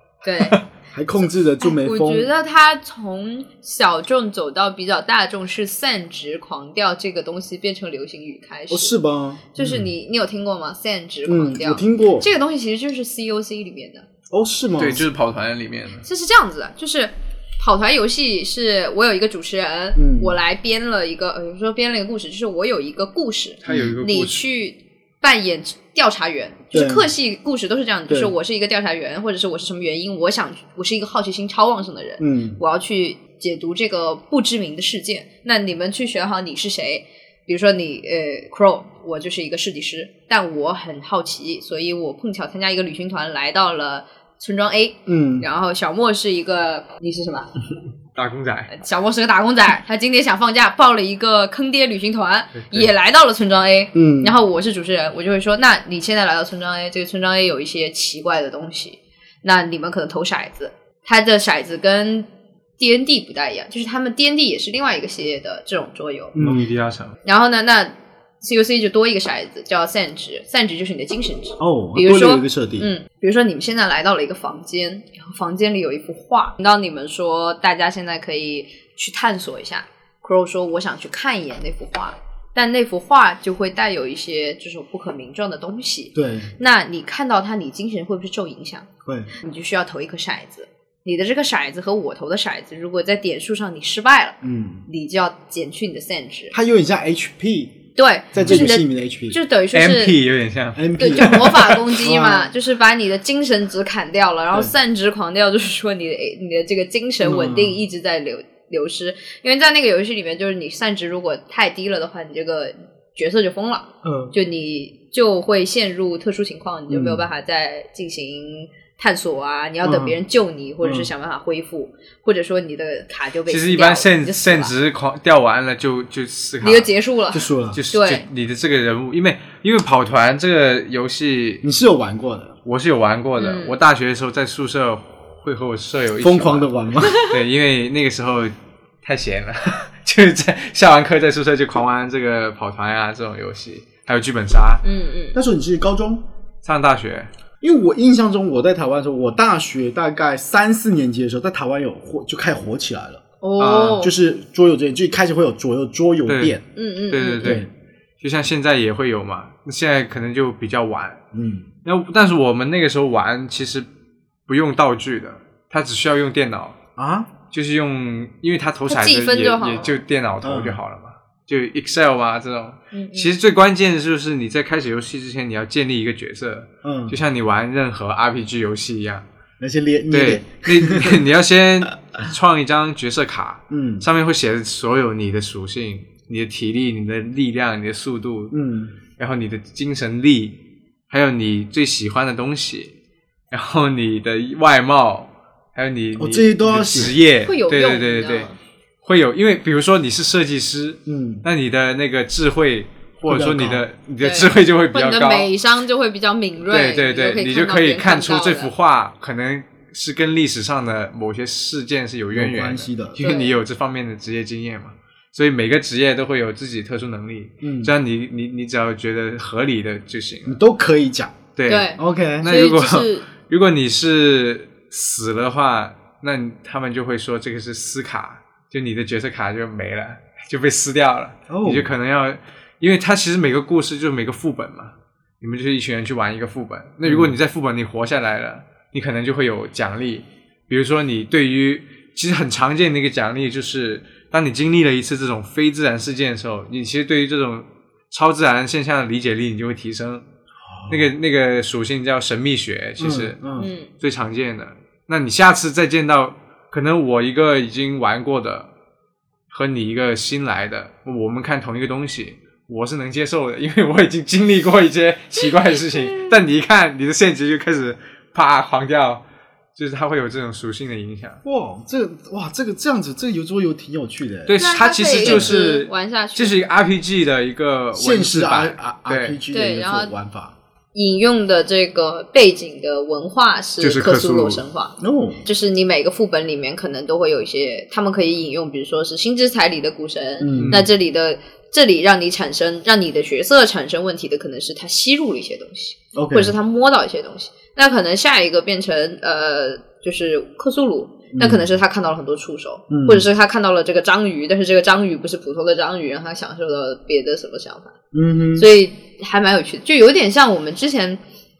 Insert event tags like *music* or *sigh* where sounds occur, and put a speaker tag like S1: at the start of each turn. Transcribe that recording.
S1: 对。
S2: 还控制得住眉峰，
S1: 哎我觉得他从小众走到比较大众，是散值狂调这个东西变成流行语开始。
S2: 哦是吧？
S1: 就是你你有听过吗？散值狂
S2: 嗯，
S1: 调，
S2: 我听过
S1: 啊这个东西其实就是 COC 里面的，
S2: 哦是吗？
S3: 对，就是跑团里面的。
S1: 这是这样子的，就是。跑团游戏是我有一个主持人，
S2: 嗯
S1: 我来编了一个，呃有时候编了一个故事，就是我有一个故事，
S3: 他有一个
S1: 你
S3: 故事，
S1: 去扮演调查员，就是
S2: 对
S1: 克系故事都是这样的，就
S2: 对
S1: 是我是一个调查员，或者是我是什么原因，我想我是一个好奇心超旺盛的人，
S2: 嗯
S1: 我要去解读这个不知名的事件。那你们去选好你是谁，比如说你呃，Crow，我就是一个设计师，但我很好奇，所以我碰巧参加一个旅行团来到了村庄 A，
S2: 嗯
S1: 然后小莫是一个你是什么？
S3: 打工仔，
S1: 小莫是个打工仔，他今天想放假，报了一个坑爹旅行团，
S3: 对对
S1: 也来到了村庄 A。
S2: 嗯，
S1: 然后我是主持人，我就会说，那你现在来到村庄 A，这个村庄 A 有一些奇怪的东西，那你们可能投骰子，它的骰子跟 D N D 不太一样，就是他们 D N D 也是另外一个系列的这种桌游。
S2: 嗯
S3: 梦一定要想。
S1: 然后呢，那 C U C 就多一个骰子叫散值，散值就是你的精神值。
S2: 哦，
S1: 比如说
S2: 多了一个设定，
S1: 嗯，比如说你们现在来到了一个房间，然后房间里有一幅画，那你们说大家现在可以去探索一下。Crow 说我想去看一眼那幅画，但那幅画就会带有一些这种不可名状的东西。
S2: 对，
S1: 那你看到它，你精神会不会受影响？
S2: 会
S1: 你就需要投一颗骰子。你的这个骰子和我投的骰子，如果在点数上你失败了，
S2: 嗯，
S1: 你就要减去你的散值。
S2: 它有点像 HP，
S1: 对，
S2: 在这
S1: 就是
S2: 个戏
S1: 你
S2: 里
S1: 的，
S2: 面的 HP，
S1: 就等于说是呃
S3: MP 有点像，
S2: MP
S1: 对，就魔法攻击嘛，
S3: *laughs*
S2: 哇
S3: 啊
S1: 就是把你的精神值砍掉了，然后
S2: 对
S1: 散值狂掉，就是说你的你的这个精神稳定
S2: 嗯
S1: 一直在流、流失，因为在那个游戏里面，就是你散值如果太低了的话，你这个角色就疯了， *laughs*
S2: 嗯
S1: 就你就会陷入特殊情况，你就没有
S2: 嗯
S1: 办法再进行探索啊，你要
S3: 嗯
S1: 等别人救你，或者是想办法恢复，或者说你的卡就被
S3: 其实
S1: 撕
S3: 一
S1: 掉
S3: 般
S1: 了你
S3: 限
S1: 就死了
S3: 限值狂掉完了就就撕卡，
S1: 你就结束了
S2: 就，输了，
S3: 就是
S1: 对
S3: 就你的这个人物，因为因为跑团这个游戏
S2: 你是有玩过的，
S3: 我是有玩过的，
S1: 嗯
S3: 我大学的时候在宿舍会和我舍友一起
S2: 疯
S3: 玩
S2: 狂的，玩吗？
S3: *laughs* 对，因为那个时候太闲了， *laughs* 就是在下完课在宿舍就狂玩这个跑团啊这种游戏，还有剧本杀。
S1: 嗯嗯，
S2: 那时候你是高中，
S3: 上大学
S2: 因为我印象中我在台湾的时候，我大学大概三四年级的时候在台湾有火就开始火起来了。
S1: 哦，
S3: 啊
S2: 就是桌游这，就一开始会有桌游桌游
S3: 对
S2: 店，
S1: 嗯嗯，嗯
S3: 对对
S1: 嗯
S3: 对，就像现在也会有嘛，那现在可能就比较晚。
S2: 嗯，
S3: 那但是我们那个时候玩其实不用道具的，它只需要用电脑，
S2: 啊，
S3: 就是用，因为它投
S1: 它
S3: 骰
S1: 计分
S3: 子也
S1: 就好了
S3: 也就电脑投就好了嘛，就 Excel 啊这种。
S1: 嗯嗯
S3: 其实最关键的就是你在开始游戏之前，你要建立一个角色，
S2: 嗯
S3: 就，像你玩任何 RPG 游戏一样。
S2: 那些列捏
S3: 对
S2: 脸，，
S3: 你 *laughs* 你你要先创一张角色卡，
S2: 嗯
S3: 上面会写着所有你的属性、你的体力、你的力量、你的速度，
S2: 嗯，
S3: 然后你的精神力，还有你最喜欢的东西，然后你的外貌，还有你
S2: 哦
S3: 你
S2: 这些都要
S3: 你的
S2: 写
S3: 职业，
S1: 会有
S3: 对
S1: 用
S3: 对对
S1: 你
S3: 对
S1: 知
S3: 对
S1: 道吗，
S3: 会有，因为比如说你是设计师，
S2: 嗯，
S3: 那你的那个智慧或者说你的你的
S1: 对
S3: 智慧就会比
S1: 或者
S3: 较
S1: 你的
S3: 高，
S1: 美商就会比较敏锐，
S3: 对对对，你
S1: 就
S3: 就可以看
S1: 看
S3: 出这幅
S1: 画。
S3: 画可能是跟历史上的某些事件是有渊
S2: 有
S3: 源
S2: 关
S3: 的，
S2: 系的，
S3: 因为
S1: 对
S3: 你有这方面的职业经验嘛，所以每个职业都会有自己特殊能力。
S2: 嗯
S3: 这，样你你你只要觉得合理的就行
S2: 你
S3: 了。
S2: 都可以讲
S3: 对，
S1: 对，
S2: ，OK，
S3: 那
S1: 所以
S3: 如果 *laughs*
S1: 就是
S3: 如果你是死了的话，那你他们就会说这个是撕卡，就你的角色卡就没了，就被撕掉了。
S2: 哦
S3: 你就可能要，因为它其实每个故事就是每个副本嘛，你们就是一群人去玩一个副本。那如果
S2: 嗯
S3: 你在副本你活下来了，你可能就会有奖励，比如说你对于其实很常见的一个奖励就是，当你经历了一次这种非自然事件的时候，你其实对于这种超自然现象的理解力你就会提升。那个那个属性叫神秘学，其实、
S2: 嗯，
S1: 嗯，
S3: 最常见的。那你下次再见到，可能我一个已经玩过的和你一个新来的，我们看同一个东西，我是能接受的，因为我已经经历过一些奇怪的事
S1: *laughs*
S3: 情。但你一看你的陷阱就开始啪狂掉，就是它会有这种属性的影响。
S2: 哇，这个哇，这个这样子，这个游桌游挺有趣的，
S3: 对，
S1: 那
S3: 它其实
S1: 它
S3: 就
S1: 可以一
S3: 是
S1: 直玩下去
S3: 就是一个 RPG 的一个文
S2: 现实啊
S3: 字版
S2: R R
S3: 对
S2: R P G 的
S1: 对
S2: 一个
S1: 然后
S2: 做玩法
S1: 引用的这个背景的文化
S3: 就是是
S1: 克
S3: 克苏
S1: 苏鲁
S3: 鲁
S1: 神话。
S2: ，no，
S1: 就是你每个副本里面可能都会有一些，他们可以引用，比如说是星之彩里的古神，
S2: 嗯
S1: 那这里的这里让你产生让你的角色产生问题的，可能是他吸入了一些东西，
S2: ，OK，
S1: 或者是他摸到一些东西。那可能下一个变成呃，就是克苏鲁，那可能是他看到了很多触手，
S2: 嗯
S1: 或者是他看到了这个章鱼，但是这个章鱼不是普通的章鱼，让他享受到了别的什么想法。
S2: 嗯哼，
S1: 所以还蛮有趣的，就有点像我们之前